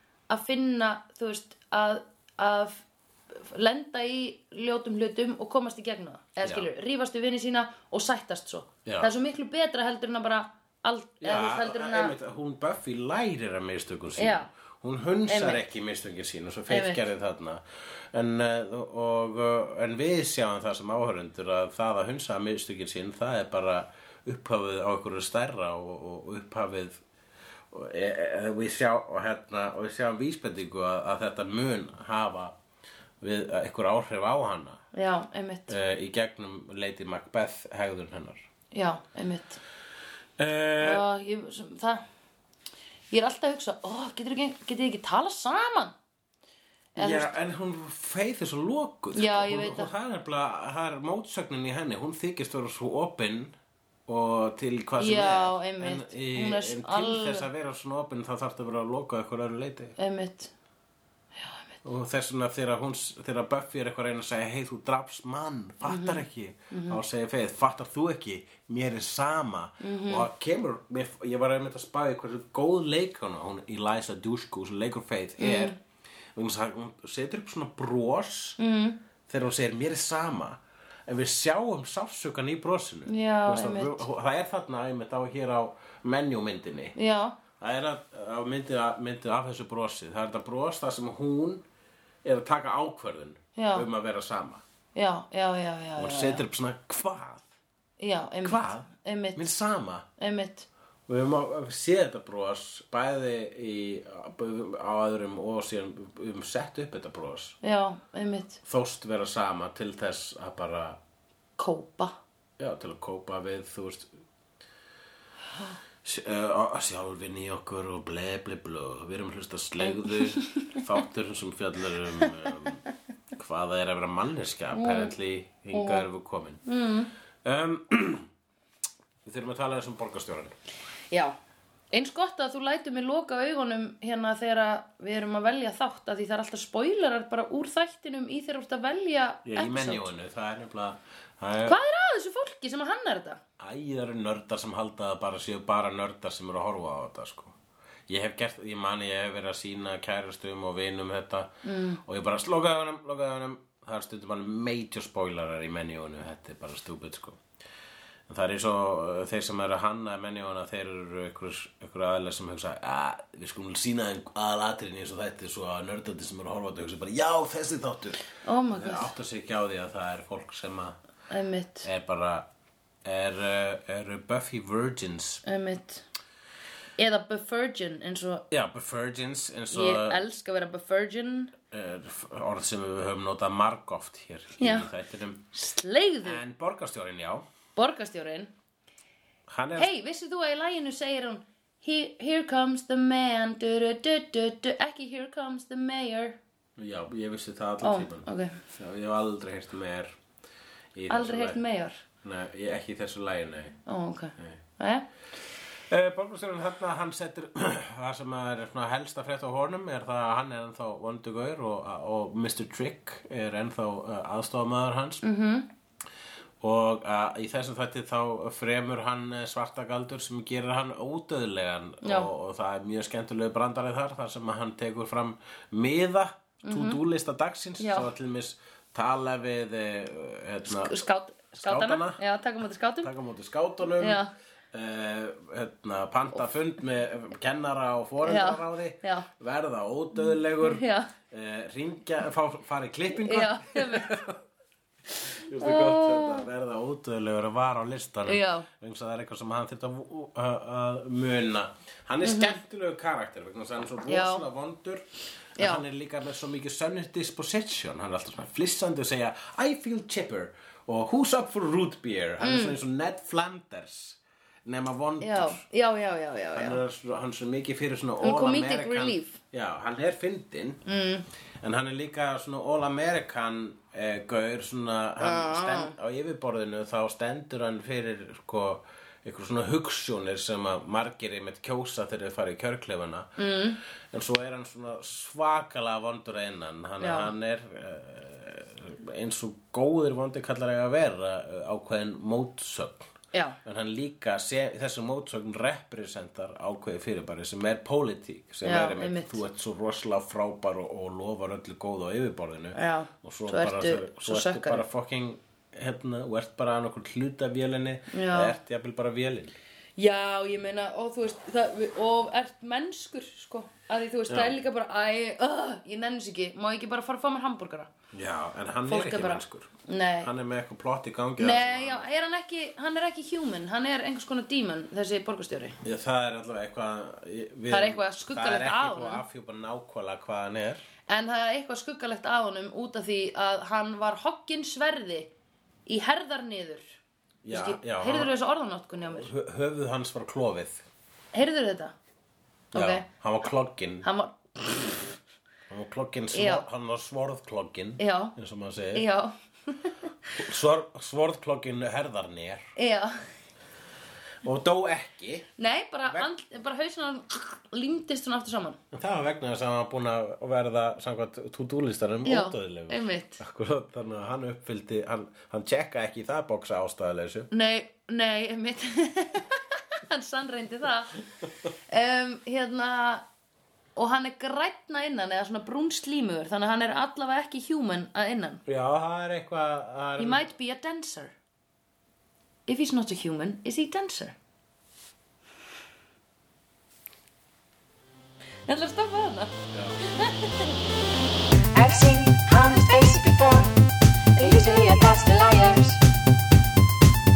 Að finna, þú veist Að, að lenda í ljótum hlutum og komast í gegn það eða Já. skilur, rífast við vinni sína og sættast svo Já. það er svo miklu betra heldur en að bara ald, eða þú veist, heldur en að einmitt, hún Buffy lærir af mistökum sín Já. hún hunsar Einmitt. ekki mistökin sín og svo feitt Einmitt. gerði þarna en, eh, og, eh, en við sjáum það sem áhörundur að það að hunsa mistökin sín það er bara upphafið á einhverju stærra og, og upphafið og, e, e, við sjá og, hérna, og við sjáum vísbendingu að, að þetta mun hafa við eh, einhver áhrif á hana já, einmitt, e, í gegnum Lady Macbeth hegðun hennar já, einmitt e, og ég, sem, það ég er alltaf að hugsa, ó, getur ekki getur ekki tala saman Eða þú Já, en hún feið þessu lokuð Já, sko. ég Hún- veit hún- það. Það er nefnilega, það er mótsögnin í henni Hún þykist vera svo opinn og til hvað sem Já, er einmitt. En, í, Hún er en til alveg- þess að vera svona opinn þá þarf það að vera að loka eitthvað öðru leiti einmitt, Og þess vegna þegar, hún, s- þegar Buffy er eitthvað að reyna að segja Hei, þú drafst mann, fattar Mhm. ekki Þá segir feið, fattar þú ekki, mér er sama Mhm. Og það kemur, mér, ég var einmitt að spáði hversu góð leikona Hún Eliza Dushku sem leikur feið Mhm. er mm -hmm. Hún setur upp svona bros Mhm. mm. Þegar hún segir, mér er sama En við sjáum sáfsökan í brosinu Já, Þú veist, það- einmitt. Það er þarna einmitt á hér á menjumyndinni já, Það er að, að myndið myndi af þessu brosi. Það er þetta bros þar sem hún er að taka ákvörðun Já. um að vera sama. já, já, já, já, Og hún já, já. setur upp svona hvað? já einmitt, Hvað? einmitt, Minn sama. einmitt Og við höfum séð þetta bros bæði í, á öðrum og síðan við höfum sett upp þetta bros. já, einmitt, Þóst vera sama til þess að bara, kópa já, til að kópa við, þú veist, s- uh, sjálfin í okkur og ble ble ble við erum að hlusta á slegðu þáttur sem fjallar um, um hvað það er að vera manneska apparently hinga erum við komin mm. um, við þurfum að tala þessum borgarstjóran já, eins gott að þú lætur mig loka augunum hérna þegar að við erum að velja þátt að því það er alltaf spoilerar bara úr þættinum í þegar þú ert að velja ég er í menjóinu, það er nefnilega það er hvað er að þessu fólki sem að hanna þetta? æðar nördar sem halda að bara séu bara nördar sem eru að horfa á þetta sko Ég hef gert, ég mani, ég hef verið að sína kærastum og vinum þetta mm. og ég bara slokaði honum, lokaði honum það er stundum alveg major spoilerar í menjónu þetta er bara stúpid sko en það er eins og uh, þeir sem eru að hanna menjóna, þeir eru einhver, einhver aðlega sem hugsa, að við skulum sína þeim aðalatriðin eins og þetta er svo að nördandi sem eru að horfa á þetta hugsa bara, já, þessi þáttur oh my það god, áttar sig ekki á því að það er fólk sem að einmitt er bara er, eh, er Buffy Virgins Einmitt. Eða Buffergin, eins og Já, Virgins eins og ég elska að vera Buffergin. er orð sem við höfum notað margóft hér Já. í þættinum Slegðu, En borgarstjórin, já borgarstjórinn. Hann er, Hei, vissið þú að í læginu segir hún Here, here comes the man, du du du du du Ekki here comes the mayor. já, ég vissi það Ó, allan tíman ok. Já, ég hef aldrei heyrt meir í þessu Aldrei heilt lagi. mayor. Nei, ég, ekki í þessu lægi, nei Ó, ok. Jæja. Eh, Borgarstjórinn þarna, hann setur það sem er svona helst að frétta á honum er það að hann er ennþá vondugur og, og Mr. Trick er ennþá uh, aðstofamæður hans mm Mhm. -hmm. og uh, í þessum þætti þá fremur hann eh, svarta galdur sem gerir hann ódöðlegan Já. og, og það er mjög skemmtilegu brandarið þar þar sem að hann tekur fram miða to-do-lista dagsins Mhm. Já. svo til mis tala við eh, hérna, Skát, skátana. Skátana. Já, takum á þetta skátum. taka á móti skátunum Já. eh, hérna, panta fund með kennara og foreldraráði Já, já. verða ódöðlegur Já. eh, ringja, fá, fara í klippingu Já, einmitt. Just oh. gott, hérna, verða ódöðlegur að vara á listanum Ah. Já. vegna þess að það er eitthvað sem hann þurft að, vo- að- að muna hann er skemmtilegu karakter vegna þess að hann er svo Mhm. Já. rosalega vondur en Já. hann er líka með svo mikið sönnur disposition hann er alltaf svona flissandi og segja I feel chipper og who's up for root beer hann er svona eins og Ned Flanders nema vondur Mm. já, já, já, já, já, hann já. er svo, hann er svo mikið fyrir svona Hann er all comedic American relief. já, hann er fyndin mm. en hann er líka svona all American eh, gaur svona hann stend, á yfirborðinu þá stendur hann fyrir sko ykkur svona hugssjónir sem að margir einmitt kjósa þegar þau fara í kjörklefuna mm. en svo er hann svona svakalega vondur að innan hann, Já. hann er eh, eins og góðir vondi kallar eiga að vera eh, ákveðin mótsögn Já, en hann líka sé, þessu mótsögn representar ákveði fyrirbæri sem er pólitík sem Já, er einmitt, einmitt. þú ert svo rosalega frábær og, og lofar öllu góða á yfirborðinu Já, og svo, svo bara, ertu- svo, svo svo ertu sökkari. bara fucking hérna, og ert bara að nokkur hluta vélinni Já. eða ert jafnvel bara vélin já, ég meina, og þú veist, það, við- og ert mennskur, sko, að því þú veist, Já. það er líka bara, æ, uh, ég nenni sér ekki, má ég ekki bara fara að fá mér hambúrgara? Já, en hann Fólk er er ekki bara- mennskur Nei. hann er með eitthvað plott í gangi Nei, já, er hann ekki, hann er ekki human, hann er einhvers konar dímon, þessi borgarstjóri. Já, það er allavega eitthvað við, Það er eitthvað skuggalegt það er á ekki búið að honum. afhjúpa nákvæmlega hvað hann er En það er eitthvað skuggalegt á honum út af því að hann var hoggin sverði í herðar niður. Já, já, hann- Heyrður þessu orðanótkun hjá mér? Hö- höfuð hans var klofið Heyrður þetta? Já, Ok. hann var klogginn Hann var, Hann var klokkin, Já. svor, hann var svorðklokkin Já. eins og maður segir já, Svor, Svorðklokkin herðarnir já. og dó ekki Nei, bara, and, bara hausin hann límdist hún aftur saman. En Það var vegna þess að hann var búin að verða samkvæmt to-do-listanum Já, ódöðilegu einmitt. Akkurat, þannig að hann uppfyldi hann, hann tjekka ekki í það bóksa ástæðuleysu Nei, nei, einmitt. hann sannreyndi það. Um, hérna, og hann er grænna innan eða svona brún slímur, þannig að hann er allavega ekki human að innan. Já, það er eitthvað það er, He might be a dancer. If he's not a human, is he a dancer? Ég ætla að stoppa þarna. I've seen honest faces before. They're usually a pass to liars.